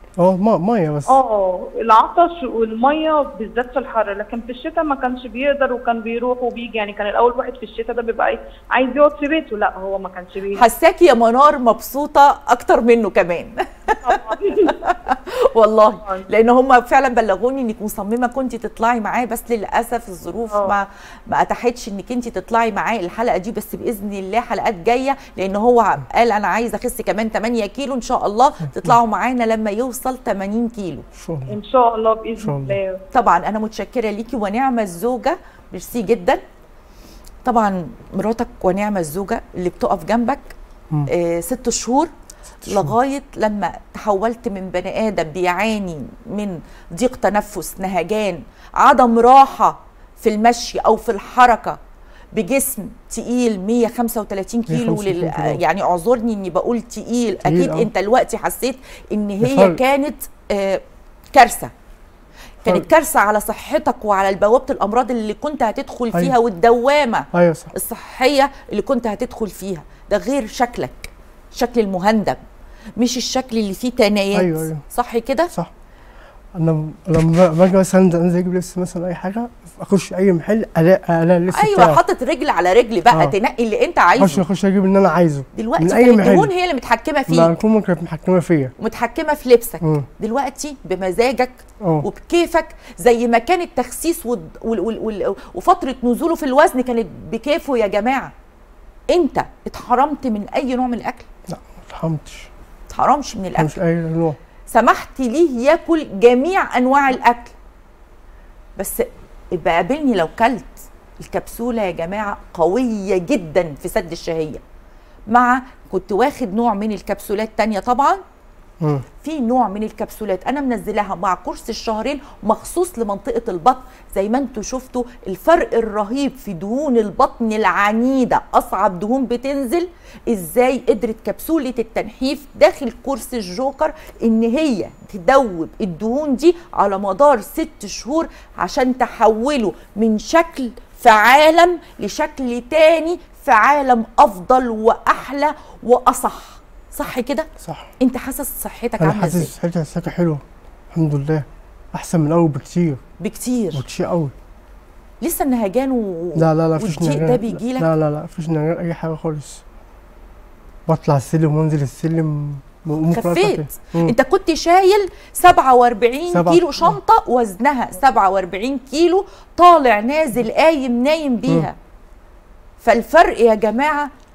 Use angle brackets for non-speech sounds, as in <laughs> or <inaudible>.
آه ما مية بس. آه العطش والمية بالذات في الحر لكن في الشتاء ما كانش بيقدر وكان بيروح وبيجي. يعني كان الأول واحد في الشتاء ده بيبقى عايز- يقعد في بيته. لا هو ما كانش بيجي حساكي يا منار مبسوطة أكتر منه كمان. <laughs> والله لأن هم فعلا بلغوني إنك مصممة كنت تطلعي معاه بس للأسف الظروف آه. ما ما أتاحتش إنك أنت تطلعي معاه الحلقة دي. بس بإذن الله حلقات جاية لأن هو قال أنا عايز أخس كمان 8 كيلو إن شاء الله. <laughs> تطلعوا معانا لما يوصل 80 كيلو إن شاء الله إن شاء الله بإذن الله. طبعا أنا متشكرة ليكي ونعمه الزوجة ميرسي جدا طبعا مراتك ونعمه الزوجة اللي بتقف جنبك. آه ست شهور شهور. لغاية لما تحولت من بني آدم بيعاني من ضيق تنفس نهجان عدم راحة في المشي أو في الحركة بجسم تقيل 135 كيلو 135 لل... كيلو. يعني أعذرني إني بقول تقيل تقيل، أكيد آه. أنت دلوقتي حسيت إن هي بفرق. كانت آه كارثة كانت. كارثة على صحتك وعلى بوابة الأمراض اللي كنت هتدخل فيها أيوة. والدوامة أيوه صح الصحية اللي كنت هتدخل فيها ده غير شكلك شكل المهندم مش الشكل اللي فيه تنايات أيوة، أيوة. صح كده صح أنا لما باجي مثلا أنزل أجيب لبس مثلا أي حاجة أخش أي محل الاقي ألاقي اللبس أيوه. حاطط رجل على رجل بقى آه. تنقي اللي أنت اخش عايزه. اخش أجيب اللي أنا عايزه. دلوقتي من اي محل. الدهون هي اللي متحكمة فيك الكومه كانت محكمه فيا. متحكمة في لبسك. مم. دلوقتي بمزاجك آه. وبكيفك زي ما كان التخسيس وال... وال... وال... وال... وفترة نزوله في الوزن كانت بكيفه يا جماعة. أنت اتحرمت من أي نوع من الأكل؟ لا ما اتحرمتش. اتحرمش من الأكل. مش أي نوع. سمحت ليه ياكل جميع أنواع الأكل بس ابقى قابلني لو كلت الكبسولة يا جماعة قوية جدا في سد الشهية مع كنت واخد نوع من الكبسولات تانية طبعا. في نوع من الكبسولات أنا منزلاها مع كورس الشهرين مخصوص لمنطقة البطن. زي ما أنتم شفتوا الفرق الرهيب في دهون البطن العنيدة. أصعب دهون بتنزل. إزاي قدرت كبسولة التنحيف داخل كورس الجوكر إن هي تدوب الدهون دي على مدار ست شهور عشان تحوله من شكل في عالم لشكل تاني في عالم أفضل وأحلى وأصح. صح كده؟ صح. انت حاسس صحتك أنا عاملة إزاي؟ حاسس صحتي صحتي حلوة الحمد لله. أحسن من الأول بكتير. بكتير. بكتير قوي لسه النهجان و... لا لا لا مفيش نهجان ده بيجي لك؟ لا لا لا مفيش نهجان أي حاجة خالص. بطلع السلم وأنزل السلم خفيت. مم. أنت كنت شايل 47 سبعة. كيلو شنطة وزنها 47 كيلو طالع نازل قايم نايم بيها. فالفرق يا جماعة